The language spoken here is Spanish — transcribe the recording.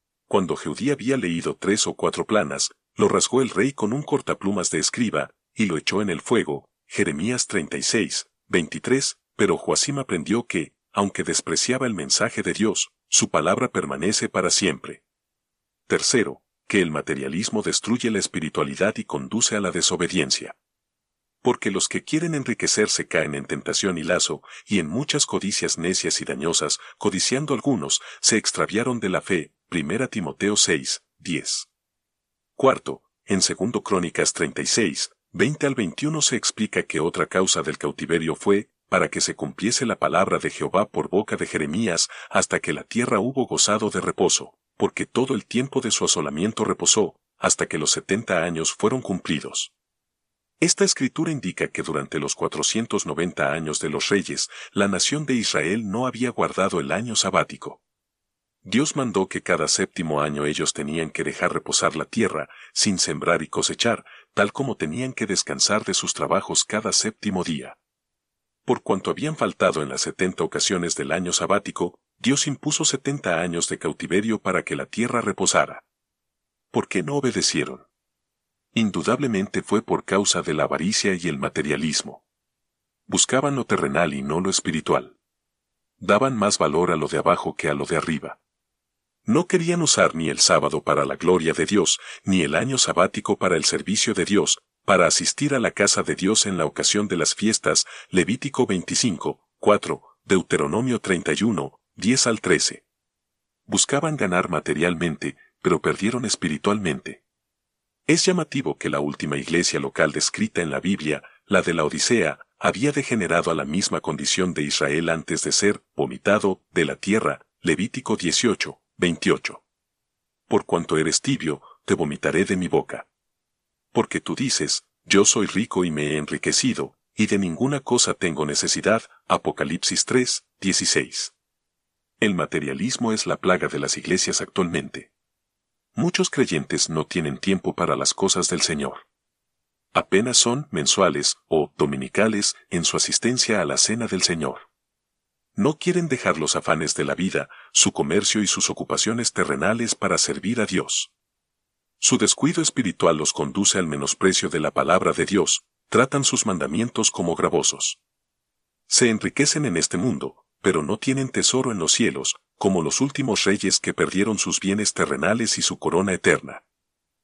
Cuando Jeudí había leído tres o cuatro planas, lo rasgó el rey con un cortaplumas de escriba, y lo echó en el fuego, Jeremías 36, 23, pero Joacim aprendió que, aunque despreciaba el mensaje de Dios, su palabra permanece para siempre. Tercero, que el materialismo destruye la espiritualidad y conduce a la desobediencia porque los que quieren enriquecerse caen en tentación y lazo, y en muchas codicias necias y dañosas, codiciando algunos, se extraviaron de la fe. 1 Timoteo 6, 10. Cuarto, en 2 Crónicas 36, 20 al 21 se explica que otra causa del cautiverio fue, para que se cumpliese la palabra de Jehová por boca de Jeremías, hasta que la tierra hubo gozado de reposo, porque todo el tiempo de su asolamiento reposó, hasta que los setenta años fueron cumplidos. Esta escritura indica que durante los 490 años de los reyes, la nación de Israel no había guardado el año sabático. Dios mandó que cada séptimo año ellos tenían que dejar reposar la tierra, sin sembrar y cosechar, tal como tenían que descansar de sus trabajos cada séptimo día. Por cuanto habían faltado en las setenta ocasiones del año sabático, Dios impuso setenta años de cautiverio para que la tierra reposara. ¿Por qué no obedecieron? Indudablemente fue por causa de la avaricia y el materialismo. Buscaban lo terrenal y no lo espiritual. Daban más valor a lo de abajo que a lo de arriba. No querían usar ni el sábado para la gloria de Dios, ni el año sabático para el servicio de Dios, para asistir a la casa de Dios en la ocasión de las fiestas, Levítico 25, 4, Deuteronomio 31, 10 al 13. Buscaban ganar materialmente, pero perdieron espiritualmente. Es llamativo que la última iglesia local descrita en la Biblia, la de la Odisea, había degenerado a la misma condición de Israel antes de ser vomitado de la tierra, Levítico 18, 28. Por cuanto eres tibio, te vomitaré de mi boca. Porque tú dices, yo soy rico y me he enriquecido, y de ninguna cosa tengo necesidad, Apocalipsis 3, 16. El materialismo es la plaga de las iglesias actualmente. Muchos creyentes no tienen tiempo para las cosas del Señor. Apenas son mensuales o dominicales en su asistencia a la cena del Señor. No quieren dejar los afanes de la vida, su comercio y sus ocupaciones terrenales para servir a Dios. Su descuido espiritual los conduce al menosprecio de la palabra de Dios, tratan sus mandamientos como gravosos. Se enriquecen en este mundo, pero no tienen tesoro en los cielos, como los últimos reyes que perdieron sus bienes terrenales y su corona eterna.